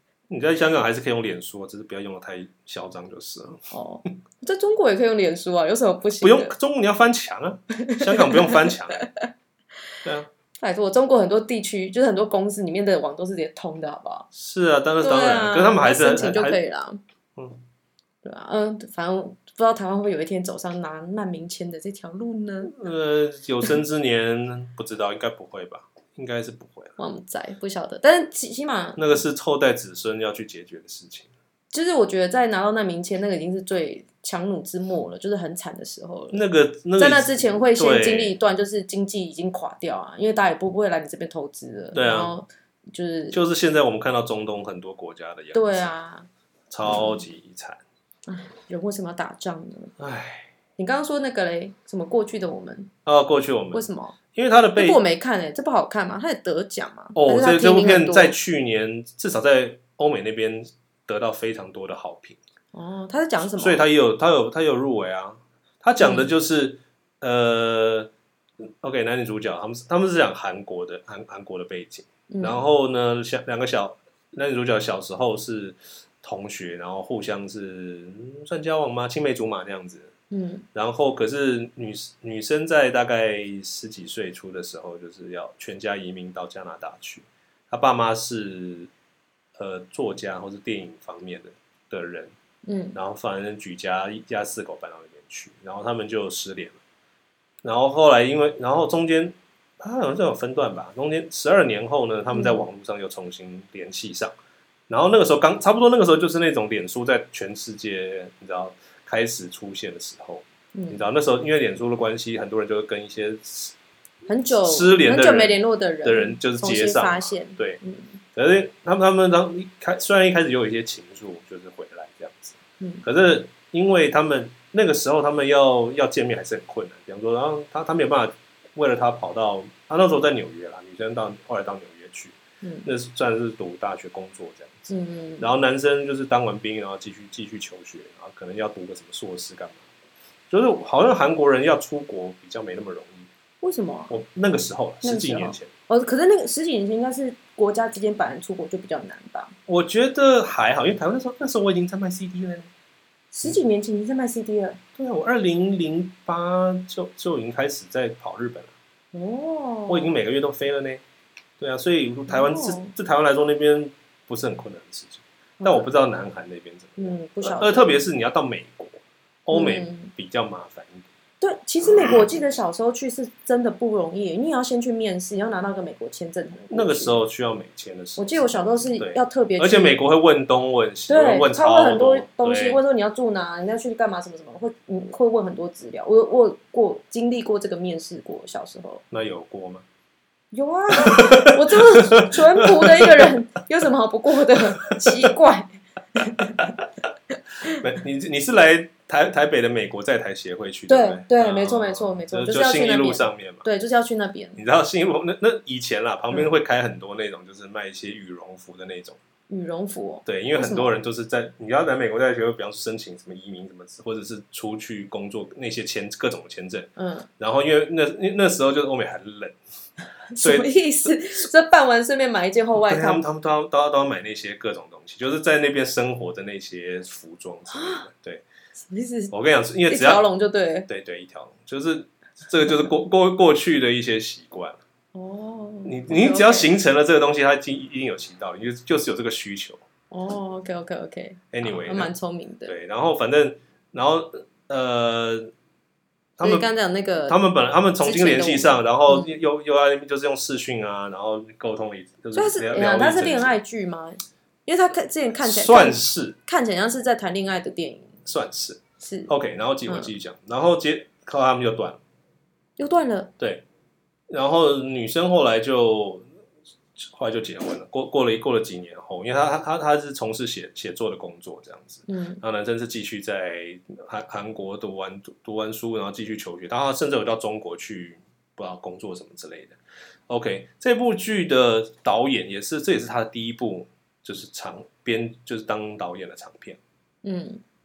你在香港还是可以用脸书，啊只是不要用的太嚣张就是了。哦，在中国也可以用脸书啊，有什么不行？不用，中国你要翻墙啊，香港不用翻 墙、欸。对啊，拜托，中国很多地区就是很多公司里面的网都是直接通的，好不好？是啊，当然对当然，啊，可是他们还是申请就还可以了。嗯，对啊，嗯，反正不知道台湾会不会有一天走上拿难民签的这条路呢？呃，有生之年不知道，应该不会吧？应该是不会了。我们在不晓得，但是起起码那个是后代子孙要去解决的事情。就是我觉得在拿到难民签那个已经是最强弩之末了，就是很惨的时候了。那个那个在那之前会先对经历一段，就是经济已经垮掉啊，因为大家也不不会来你这边投资了，对啊然后就是就是现在我们看到中东很多国家的样子，对，啊，超级惨。人为什么要打仗呢？唉，你刚刚说那个嘞，什么过去的我们，哦，过去我为们什么？因为他的这被部我没看哎、这不好看吗？他也得奖嘛？哦，还这是这它部提名很片多在去年至少在欧美那边得到非常多的好评。哦，他在讲什么？嗯所以他也有他有他有入围啊。他讲的就是、呃，OK，男女主角他们是他们是讲韩国的韩韩国的背景，嗯然后呢，小两个小男女主角小时候是同学，然后互相是嗯算交往吗？青梅竹马那样子。嗯然后可是女女生在大概十几岁出的时候，就是要全家移民到加拿大去。她爸妈是呃作家或是电影方面的的人，嗯然后反正举家一家四口搬到那边去，然后他们就失联了。然后后来因为，然后中间他好像有分段吧，中间十二年后呢，他们在嗯网络上又重新联系上。然后那个时候刚差不多那个时候就是那种脸书在全世界你知道开始出现的时候，你知嗯，道那时候因为脸书的关系，很多人就会跟一些很久失联的很人久没联络的人的人就是重接新上嘛，发现，对，嗯可是他们他们当一开虽然一开始有一些情愫，就是回来这样子，嗯可是因为他们那个时候他们要要见面还是很困难，比方说，然后他他没有办法为了他跑到他那时候在纽约啦，女生到后来到纽约去，嗯那是算是读大学工作这样子，嗯然后男生就是当完兵然后继续继续求学，然后可能要读个什么硕士干嘛，就是好像韩国人要出国比较没那么容易，为什么啊？我那个时候啦那个十几时候年前。哦，可是那个十几年前应该是国家之间本来出国就比较难吧？我觉得还好，因为台湾那时候那时候我已经在卖 CD 了。十几年前已经在卖 CD 了对啊，我二零零八就就已经开始在跑日本了，哦，我已经每个月都飞了呢。对啊，所以台湾自哦嗯对台湾来说那边不是很困难的事情，但我不知道南韩那边怎么样。嗯不晓呃，得，特别是你要到美国、欧美嗯比较麻烦一点。对，其实美国我记得小时候去是真的不容易，你也要先去面试，要拿到一个美国签证才能过去那个时，候需要美签的时候，嗯我记得我小时候是对要特别去，而且美国会问东问西，对，问他会超很多东西，对或者说你要住哪，你要去干嘛，什么什么，会你会问很多资料。我有我有过经历过这个面试过，小时候那有过吗？ 有啊，我这么淳朴的一个人，有什么好不过的？奇怪，没，你你是来台台北的美国在台协会去对不对对，啊没错没错没错就就是要去信义那路边上面嘛。对，就是要去那边，你知道信义路那那以前啦，嗯旁边会开很多那种就是卖一些羽绒服的那种，羽绒服、哦，对，因为很多人都是在你要来美国在学会，比方说申请什么移民什么，或者是出去工作那些签各种签证，嗯，然后因为那那那时候就是欧美很冷，所什以么意思？ 这办完顺便买一件厚外对他套们，他们都要都要都要买那些各种东西，就是在那边生活的那些服装什么的。对什么意思？我跟哦你讲，因为一只条要龙就对了对对一条龙，就是这个就是过过过去的一些习惯。哦。你你只要 OK，OK 形成了这个东西，它已经一定有其道理，就就是有这个需求。哦，OK OK OK。 Anyway，还蛮聪明的。对，然后反正然后呃，他所们以刚刚讲那个，他们本来他们重新联系上，然后嗯又又要就是用视讯啊，然后沟通一，就所以是是聊哎聊呀，一他是阵恋子爱剧吗？因为他看之前看起来算看是看起来像是在谈恋爱的电影，算是是 OK。然后继我嗯继续讲，然后接靠他们就断了，又断了，对。然后女生后来就后来就结婚了，过过了过了几年后，因为她她她是从事写写作的工作这样子，嗯，然后男生是继续在韩韩国读完读读完书，然后继续求学，然后甚至有到中国去不知道工作什么之类的。OK，这部剧的导演也是，这也是他的第一部就是长编就是当导演的长片。嗯，